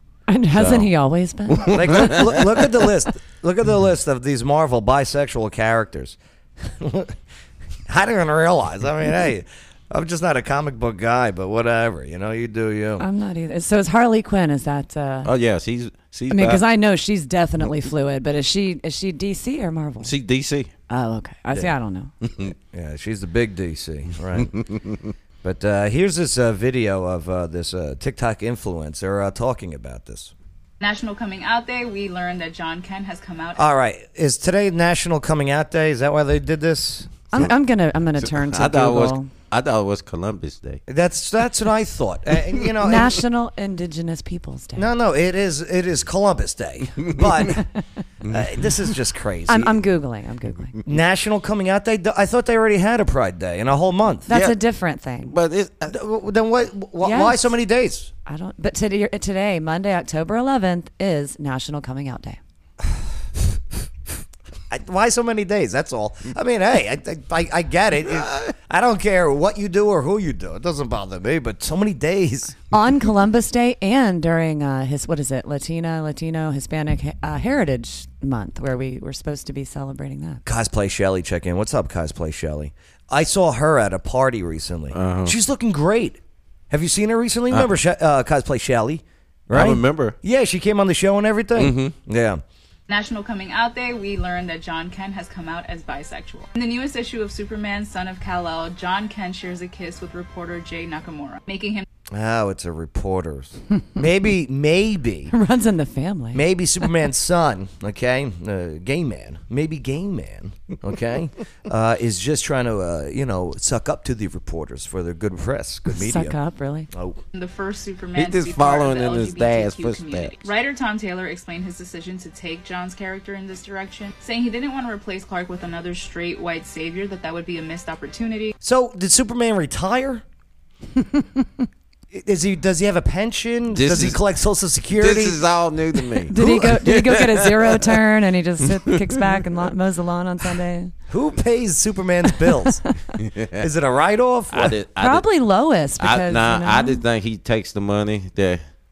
And hasn't So- he always been? Like, look, look, look at the list. Look at the list of these Marvel bisexual characters. I didn't realize. I mean, hey, I'm just not a comic book guy, but whatever. You know, you do you. I'm not either. So is Harley Quinn? Is that? Uh, Oh yes, he's she's. I mean, because bi- I know she's definitely fluid, but is she is she DC or Marvel? she DC. oh, okay. I see. I don't know. yeah, she's the big DC, right? but uh, here's this uh, video of uh, this uh, TikTok influencer uh, talking about this. National Coming Out Day, we learned that John Kent has come out. All right, is today National Coming Out Day? Is that why they did this? I'm, I'm gonna I'm gonna turn to I thought it was Google. I thought it was Columbus Day. That's that's what I thought. Uh, and, you know, and- National Indigenous Peoples Day. No, no, it is it is Columbus Day, but uh, this is just crazy. I'm, I'm googling. I'm googling. National Coming Out Day. Th- I thought they already had a Pride Day in a whole month. That's Yeah. a different thing. But it, Th- w- then what? wh- wh- Why Yes. so many days? I don't. But today, today, Monday, October 11th, is National Coming Out Day. I, why so many days? That's all. I mean, hey, I I, I get it. It- I don't care what you do or who you do. It doesn't bother me. But so many days. on Columbus Day and during uh, his what is it Latina Latino Hispanic uh, Heritage Month, where we were supposed to be celebrating that. Cosplay Shelly, check in. What's up, Cosplay Shelly? I saw her at a party recently. She's looking great. Have you seen her recently? Remember She- uh, Cosplay Shelly? Right? remember. Yeah, she came on the show and everything. Yeah. National Coming Out Day, we learned that John Kent has come out as bisexual. In the newest issue of Superman, Son of Kal-El, John Kent shares a kiss with reporter Jay Nakamura, making him Oh, it's a reporter. maybe, maybe, Runs in the family. maybe Superman's son, okay, uh, gay man, maybe gay man, okay, uh, is just trying to, uh, you know, suck up to the reporters for their good press, good media. Suck up, really? Oh, the first Superman He's just to be part following of in the his dad's LGBTQ community. footsteps. Writer Tom Taylor explained his decision to take John's character in this direction, saying he didn't want to replace Clark with another straight white savior, that that would be a missed opportunity. so did Superman retire? is he? Does he have a pension? This does he is- collect Social Security? this is all new to me. Did he go? Did he go get a zero turn and he just sit, kicks back and lo- mows the lawn on Sunday? Who pays Superman's bills? is it a write-off? I did. I Probably Lois Did, I- because nah, you know, I just think he takes the money. That